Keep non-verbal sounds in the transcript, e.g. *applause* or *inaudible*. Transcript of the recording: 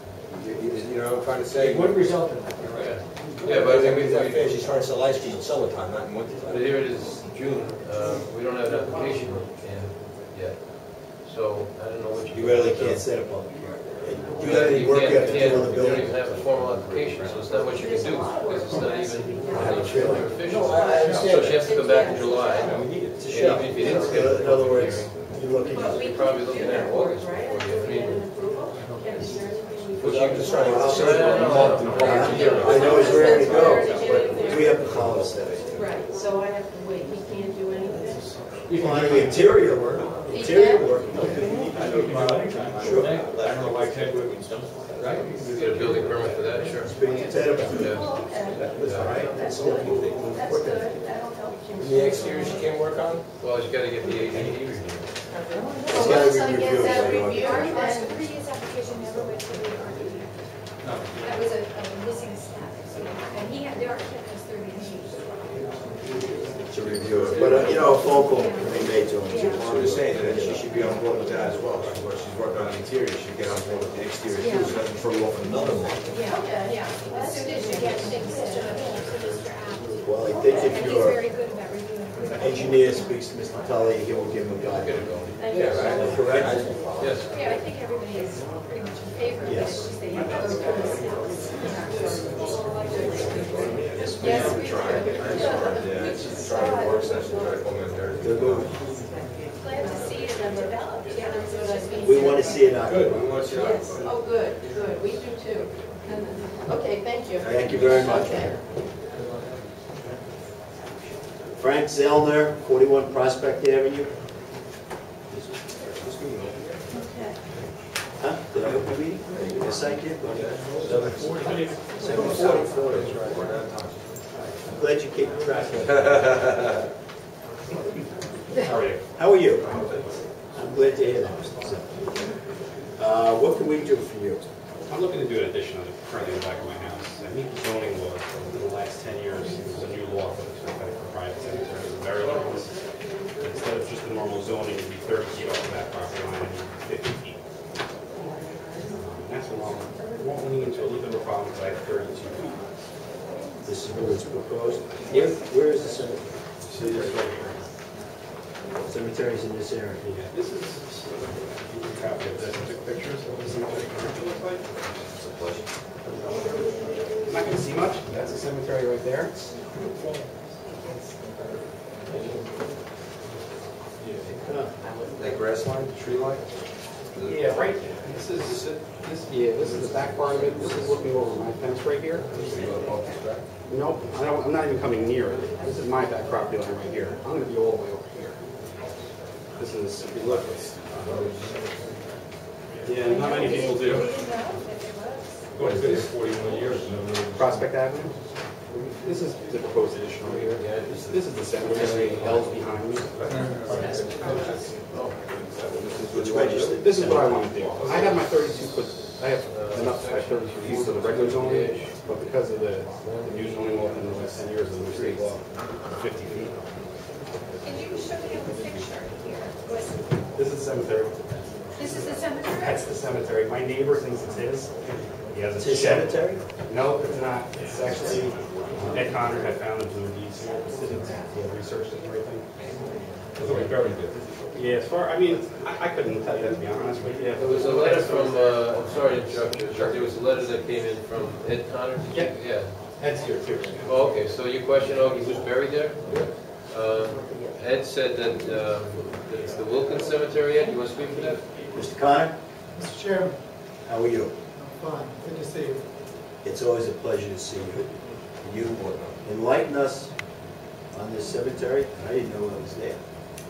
You- You you know what I'm trying to say? it would result in that. You're right. Yeah, but I I mean, we, mean, that fair, we- she's trying to sell ice cream in summertime, not in but wintertime. here it is, June, uh, we don't have an application in yet, so I don't know what you. You really can't set a public hearing. You You have can't- to you work, can't- you have to do on the You don't even building. have a formal application, so it's not what you can do, because it's not even Sure. official. No, I- I understand So she has to come back in July, I mean, we need it. It's a and show. even if you In didn't schedule. in other words, you're looking But at we You're probably looking at August right? before you- I mean- An approval? Yeah, is there anything we- But I'm just trying to say, No, no, no, no. a month in public hearing. I know it's rare to go, but we Right, have to follow that. so I have to wait, he can't do anything? Oh, You On can the do it. interior work, interior work, I don't know why Ted would, right? You can do You the- Get a building permit for that, sure. being Yeah. interior. Well, okay, That's all we think. that's good, that'll help you. The exterior she can't work on? Well, you gotta get the ADD reviewed. So gotta once be I reviewed, get that I know. reviewed, then the previous application never went to the RDE. No. That was a a missing step. And he had, the architect was thirty years. To review it, but, uh, you know, a phone call can be made to him. So I'm just saying that she should be on board with that as well, right? Where she's working on the interior, she should get on board with the exterior too, so it doesn't throw you off another month. Yeah, yeah. As soon as you get things to the to Mr. Abt. Well, I think And if he's your very good about reviewing. engineer speaks to Mr. Tully, he will give him a Get it guide. going. Yeah, right? Correct. Yes. Yeah, I think everybody is pretty much in favor of it. Yes. It's just they have to go through the steps. Yes, we do. Which is Work sad. session, right, home and there. Good move. Glad to see it and developed. Yeah, that's what I mean. We want to see it occupied. Good, we want you to- Yes, oh, good, good, we do too. *laughs* Okay, thank you. Thank you very much. Okay. Frank Zellner, 41 Prospect Avenue. Okay. Huh? Did I open the meeting? Yes, I did. buddy. Seven forty-four is right, we're not talking. I'm Glad you keep track. How are you? I'm glad to hear that. Mr. Zellner. Uh, What can we do for you? I'm looking to do an addition on the, currently in the back of my house. I meet zoning law for the last 10 years. There's a new law for this, I think, for private cemeteries and burial grounds. Instead of just the normal zoning, it'd be 30 feet off the back property line and 50 feet. Um, That's a long, won't lean into a little bit of a problem because I have 32 feet. This is what was proposed. Where where is the cemetery? So this right here. Cemeteries in this area. Yeah, this is, you can copy of this, I took pictures of what the cemetery currently looks like. I'm not gonna see much, but that's a cemetery right there. That grass line, tree line? Yeah, right, this is, this, yeah, this is the back part of it, this is looking over my fence right here. Nope, I don't, I'm not even coming near it, this is my back property line right here, I'm gonna be all the way over here. This is, if you look, it's. Yeah, not many people We do. didn't know that there was. What is this? Forty-one years. Prospect Avenue? This is the proposed addition over here, this this is the cemetery, hell's behind me. It's registered. This is what I want to do. I have my thirty-two foot, I have enough, I have thirty-two feet for the regular zoning, but because of the, the new zoning law in the last ten years, the state law, fifty feet. Can you show me the picture here? Was- This is cemetery. This is the cemetery? That's the cemetery. My neighbor thinks it's his. He has It's a a shed. cemetery? No, it's not. It's actually, Ed Connor had found the blue deeds here. He had researched it and everything. Yeah, as far, I mean, I, I couldn't tell you, to be honest with you. There was a letter from, uh, I'm sorry to interrupt you, Chuck. there was a letter that came in from Ed Connor. Yeah. Yeah. Ed's here too. Oh, okay, so your question, oh, he was buried there? Uh, Ed said that, uh, it's the Wilkins Cemetery, Ed, you want to speak to that? Mr. Connor, Mr. Chairman, how are you? I'm fine, good to see you. It's always a pleasure to see you. You enlighten us on this cemetery. I didn't know it was there.